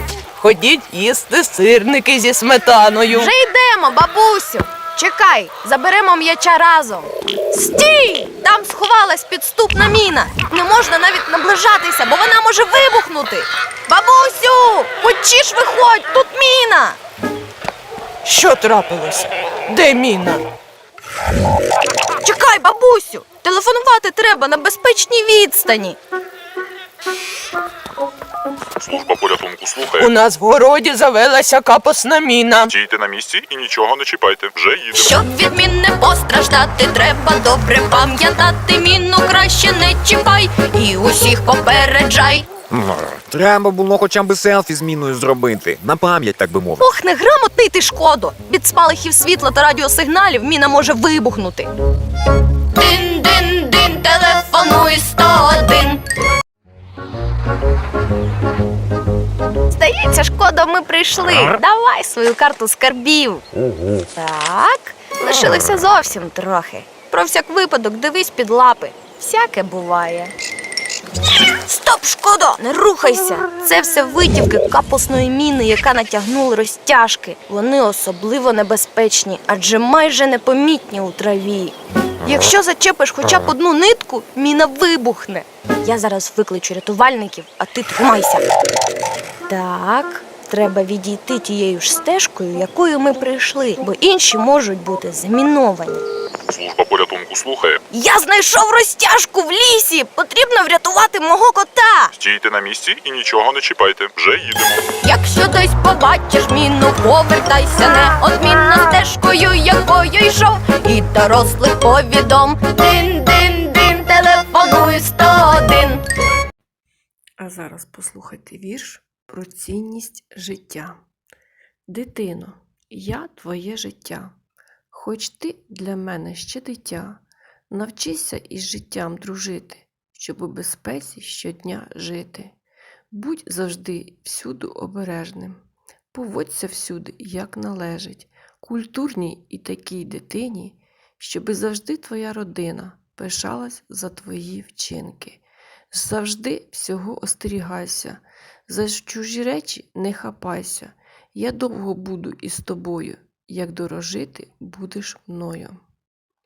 ходіть їсти сирники зі сметаною. Вже йдемо, бабусю. Чекай, заберемо м'яча разом. Стій! Там сховалась підступна міна. Не можна навіть наближатися, бо вона може вибухнути. Бабусю! Хочеш виходь, тут міна! Що трапилося? Де міна? Чекай, бабусю! Телефонувати треба на безпечній відстані. Служба порятунку слухає. У нас в городі завелася капосна міна. Стійте на місці і нічого не чіпайте. Вже їдемо. Щоб від мін не постраждати, треба добре пам'ятати. Міну краще не чіпай і усіх попереджай. Треба було хоча б селфі з міною зробити. На пам'ять, так би мовити. Ох, неграмотний ти шкодо! Від спалахів світла та радіосигналів міна може вибухнути. Дин-дин-дин, телефонуй 101. Здається, шкода, ми прийшли. Давай свою карту скарбів. Так, лишилося зовсім трохи. Про всяк випадок дивись під лапи. Всяке буває. Стоп, шкода! Не рухайся! Це все витівки капусної міни, яка натягнули розтяжки. Вони особливо небезпечні, адже майже непомітні у траві. Якщо зачепиш хоча б одну нитку, міна вибухне. Я зараз викличу рятувальників, а ти тримайся. Так, треба відійти тією ж стежкою, якою ми прийшли, бо інші можуть бути заміновані. Служба порятунку слухає. Я знайшов розтяжку в лісі. Потрібно врятувати мого кота. Стійте на місці і нічого не чіпайте. Вже їдемо. Якщо десь побачиш міну, повертайся неодмінно стежкою, якою йшов, і дорослих повідом. Дин, дин, дин, телефонуй 101. А зараз послухайте вірш про цінність життя. Дитино, я твоє життя, хоч ти для мене ще дитя, навчися із життям дружити, щоб у безпеці щодня жити. Будь завжди всюду обережним, поводься всюди, як належить, культурній і такій дитині, щоби завжди твоя родина пишалась за твої вчинки. Завжди всього остерігайся, за чужі речі не хапайся. Я довго буду із тобою, як дорожити будеш мною.